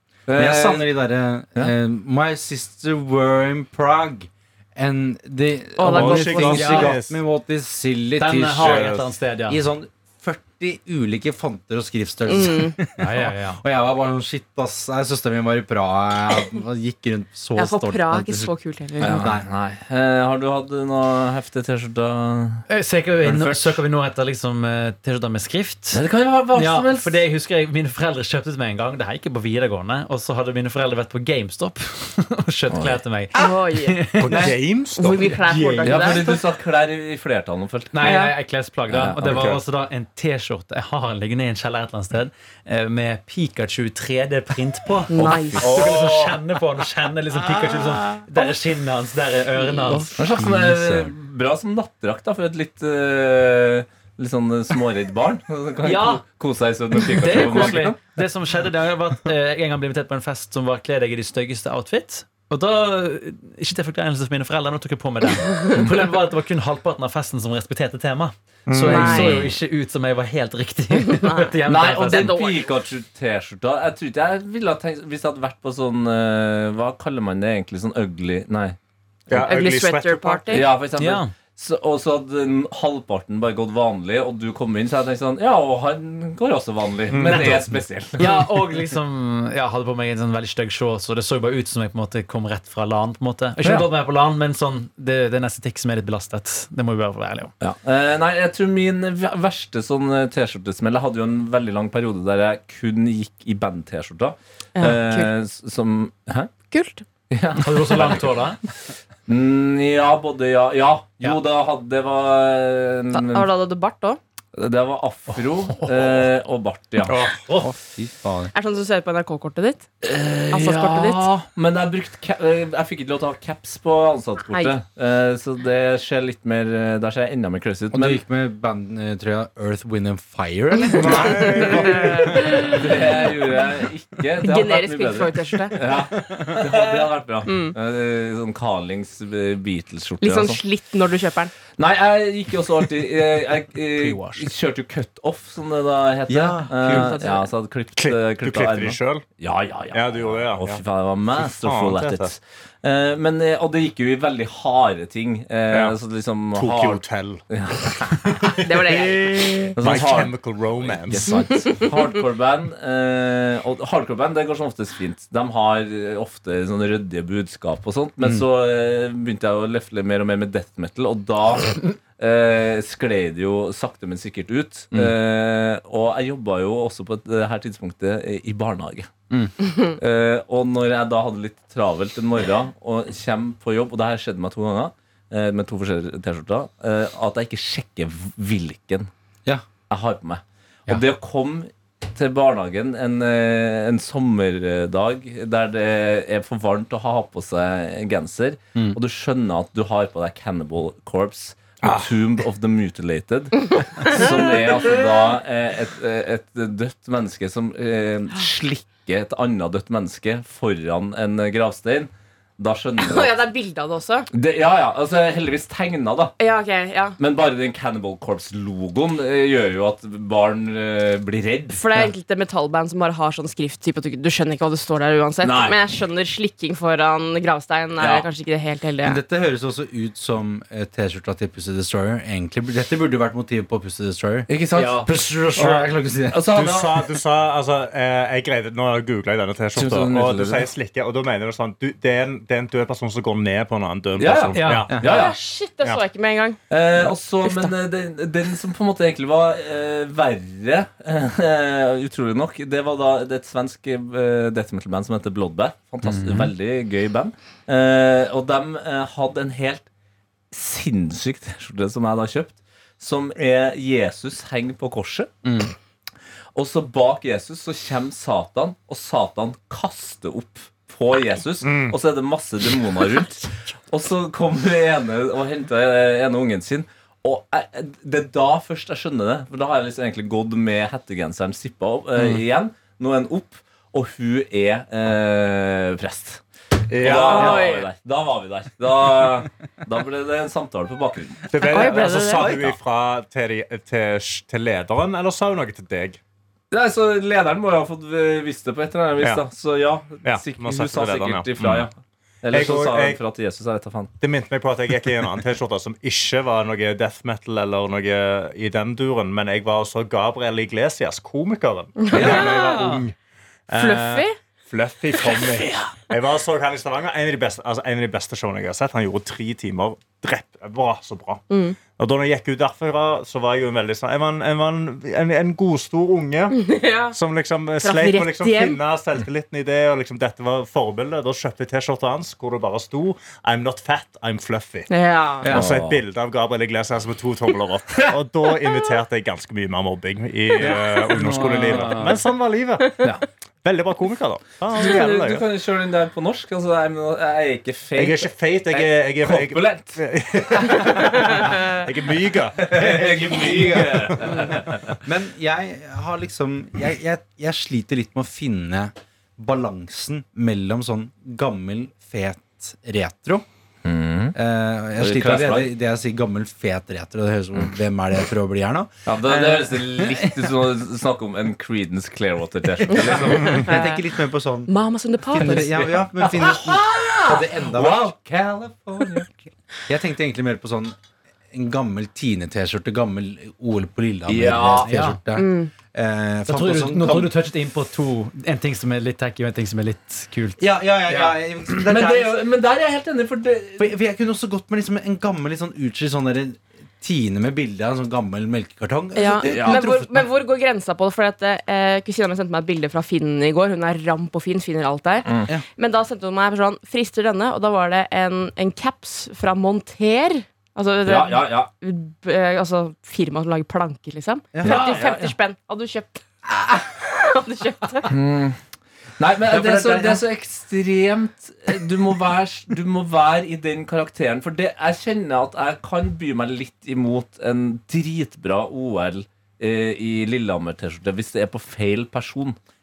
Jeg savner de derre ja. My sister were in Prague. And the oh, det only godt thing for- she Ja. got me was this silly Den har jeg et T-shirt. eller annet sted, ja. I sånn 40 ulike fonter og skriftstørrelser. Mm. ja, ja, ja. Og jeg var bare sånn shit, ass. Søsteren min var i Praha. Jeg gikk rundt så Ja, Jeg stolt. Praha er ikke så kult heller. ja, Nei. nei. Eh, har du hatt noe heftige T-skjorter? Eh, Søker vi, Er nå, søker vi nå etter liksom, eh, T-skjorter med skrift? Det kan jo være hva Ja, som helst. for det jeg husker jeg, Mine foreldre kjøpte til meg en gang. Det her gikk jeg på videregående Og så hadde mine foreldre vært på GameStop og kjøpt klær til meg. Oi. På GameStop? Hvor mye klær får du? ja, fordi du satt klær i, flertall nå, følte Nei, nei, jeg klesplagg da Og det var også da en t-skjorte Jeg har liggende i en kjeller et eller annet sted eh, Med Pikachu 3D-print på Nice. Du kan liksom kjenne på den Og kjenne liksom Pikachu sånn, Der er skinnet hans, der er ørene hans Det er slags sånn, bra som nattdrakt for et litt uh Litt sånn småredd barn. Så kan Ja. Kose seg sånn med Det er koselig. Det som skjedde det var at Jeg en gang ble invitert på en fest Som var kledd deg i de styggeste outfit og da, ikke til forkleinelse for mine foreldre, nå tok jeg på meg den. Problemet var at det var kun halvparten av festen som respekterte tema. Så jeg Nei. så jo ikke ut som jeg var helt riktig. Nei, og den Pikachu-T-skjorta Jeg tror ikke jeg ville ha tenkt Hvis jeg hadde vært på sånn eh, Hva kaller man det egentlig? Sånn ugly Nei. Ja, Ugly Sweater Party. Ja, for eksempel. Ja. Så, og så hadde halvparten bare gått vanlig, og du kom inn, så jeg tenkte sånn Ja, og han går også vanlig, men det er spesiell. Ja, og liksom ja, hadde på meg en sånn veldig stygg shorts, og det så bare ut som jeg på en måte kom rett fra LAN. på en måte Ikke Ja. gått mer på LAN, men sånn, det, det er en estetikk som er litt belastet. Det må vi bare være ærlige om. Ja. Eh, nei, jeg tror min verste sånn eh, T-skjortesmell Jeg hadde jo en veldig lang periode der jeg kun gikk i band-T-skjorta. Ja, eh, som Hæ? Kult. Ja. Hadde du også langt hår da? Mm, ja, både ja. Ja. Jo, da hadde det var eh, Da, har du hatt bart òg? Det var afro eh, og bart, ja. Å, fy faen. Er det sånn som du ser på NRK-kortet ditt? Ansattkortet ditt? Ja, men jeg, brukt eh, jeg fikk ikke lov til å ha caps på ansattkortet. Eh, så det skjer litt mer eh, Der ser jeg enda mer crazy ut. Og du gikk med bandtrøya Earth, Wind and Fire, eller? det gjorde jeg ikke. Det Generisk Pink. Floyd-T-skjorte. Ja, det hadde, det hadde vært bra. Eh, Sånn Carlings eh, Beatles-skjorte. Litt sånn sånn. slitt når du kjøper den. Nei, jeg gikk jo også alltid Jeg, jeg, Pre-wash. jeg kjørte jo cut-off, som det da heter. Ja, uh, ja, så jeg hadde klippet, Klipp, eh, du klippet klippte armene. de sjøl? Ja, ja, ja. Ja, du gjorde det, ja. Å, fy faen, jeg var masterful at it. Eh, men, eh, og det gikk jo i veldig harde ting. Uh, Ja. Så liksom Tokyo hard, Hotel. Det var det jeg sånn My hard, Chemical Romance. Hardcore-band uh, Og hardcore-band det går som oftest fint. De har ofte sånne ryddige budskap og sånt. Men så eh, begynte jeg å løfle mer og mer med death metal, og da eh, skled jo sakte, men sikkert ut. Eh, og jeg jobba jo også på et- det her tidspunktet i- i barnehage. Eh, og når jeg da hadde litt travelt en morgen og kommer på jobb, og det her skjedde meg to ganger, eh, med to forskjellige T-skjorter, eh, at jeg ikke sjekker hvilken Ja. jeg har på meg. Ja. Og det å komme til barnehagen en, eh, en sommerdag der det er for varmt å ha på seg genser, og du skjønner at du har på deg Cannibal Corpse. The Tomb of the Mutilated. Som er altså da eh, et, eh, et dødt menneske som eh, slikker et annet dødt menneske foran en gravstein. Da skjønner du ja, det er bilde av det også? det, Ja, ja, altså heldigvis tegna, da. Ja, ok, ja Men bare den Cannibal Corpse-logoen eh, gjør jo at barn eh, blir redd. For det er enkelte metallband som bare har sånn skrift typ, at du, du skjønner ikke hva det står der uansett. Nei. Men jeg skjønner slikking foran gravstein er Ja. kanskje ikke det helt heldige. Men dette høres også ut som eh, T-skjorta til Pussy Destroyer. Egentlig, Dette burde jo vært motivet på Pussy Destroyer. Ikke sant? Ja. Pussy Destroyer, jeg klarer ikke å si det. Altså, Du han- sa, du sa altså, eh, jeg greide, Nå googla jeg denne T-skjorta, Tusen og du sier slikke. Og da mener du sånn du, det, er en, det er en død person som går ned på en annen død Ja, ja. person. Ja. ja, ja. Ja, shit, det så jeg ikke med en gang. Eh, også, men eh, den, den som på en måte egentlig var eh, verre, eh, utrolig nok, det var da det er et svensk eh, death metal-band som heter Bloodbath. Fantastisk, Veldig gøy band. Eh, og de eh, hadde en helt sinnssyk T-skjorte som jeg da kjøpt, som er Jesus henger på korset. Og så bak Jesus så kommer Satan, og Satan kaster opp på Jesus. Og så er det masse demoner rundt. Og så kommer ene og henter ene ungen sin. Og jeg, det er da først jeg skjønner det. For da har jeg liksom egentlig gått med hettegenseren sippa opp eh, igjen. Nå er den opp, og hun er eh, prest. Og Ja. Da, var vi der. da var vi der. Da, da ble det en samtale på bakgrunnen. Det ble, Oi, ble det altså, det? sa hun du ifra til, til, til lederen, eller sa hun noe til deg? Nei, så Lederen må jo ha fått eh, visst det på et eller annet vis. Ja. da Så ja, Ja, sikkert, hun sa sa lederen, sikkert ja. ifra, ja. Eller så sa hun jeg- fra til Jesus. Jeg vet da faen. Det minte meg på at jeg gikk i en annen T-skjorte som ikke var noe death metal eller noe i den duren, men jeg var også Gabriel Iglesias, komikeren. Ja. jeg var ung. Fluffy? Fluffy Tommy. Jeg var så han i Stavanger. En av, de beste, altså, en av de beste showene jeg har sett. Han gjorde tre timer. Drept. Bra, så bra. Og da jeg gikk ut derfra, så var jeg jo en veldig sånn Jeg var en, jeg var en, en, en godstor unge ja. som liksom eh, sleit med å liksom finne selvtilliten i det. Og liksom dette var forbildet. Da kjøpte jeg T-skjorta hans hvor det bare sto I'm not fat, I'm fluffy. Ja. Og så et bilde av Gabriel Iglesias med to tomler opp. Og da inviterte jeg ganske mye mer mobbing i uh, ungdomsskolelivet. Men sånn var livet. Veldig bra komiker, da. Ah, Du, er du kan jo kjøre den der på norsk. Altså, jeg, jeg er ikke feit. jeg er ikke feit. Jeg er, jeg er, jeg Korpulent. jeg er myga. Jeg er myga. Men jeg har liksom jeg, jeg, jeg sliter litt med å finne balansen mellom sånn gammel, fet retro. Eh, jeg sliter allerede i det jeg sier gammel, fet retro. Det høres ut som hvem er det for å bli her nå? Ja, det, det høres litt ut som å snakke om en Creedence Clearwater-T-skjorte. Liksom. Jeg tenker litt mer på sånn Mamas and the Papas. ja, ja, men finner på det enda verre. Wow, California. Jeg tenkte egentlig mer på sånn en gammel Tine-T-skjorte, gammel OL på Ja, Lillehammer-T-skjorte. Eh, nå tror du touchet inn på to. En ting som er litt tacky, og en ting som er litt kult. ja, ja, ja, ja. det Men, det, er men der er jeg helt enig, for det For jeg, for jeg kunne også gått med liksom en gammel litt sånn utskilt sånn der Tine med bilde av en sånn gammel melkekartong. Ja. Altså, det- Ja. Men, hvor, men hvor går grensa på det? For at, eh, Kusina mi sendte meg et bilde fra Finn i går. Hun er ram på Finn, finner alt der. Ja. Men da sendte hun meg sånn Frister denne? Og da var det en, en caps fra Monter. Altså, det, Ja, ja, ja. eh, altså firma som lager planker, liksom. Ja. 50, Ja, ja, ja. 50 spenn. Hadde du kjøpt Hadde du kjøpt det? Nei, men det er, så, det- det er så ekstremt Du må være, du må være i den karakteren. For det, jeg kjenner at jeg kan by meg litt imot en dritbra OL eh, i Lillehammer-T-skjorte hvis det er på feil person.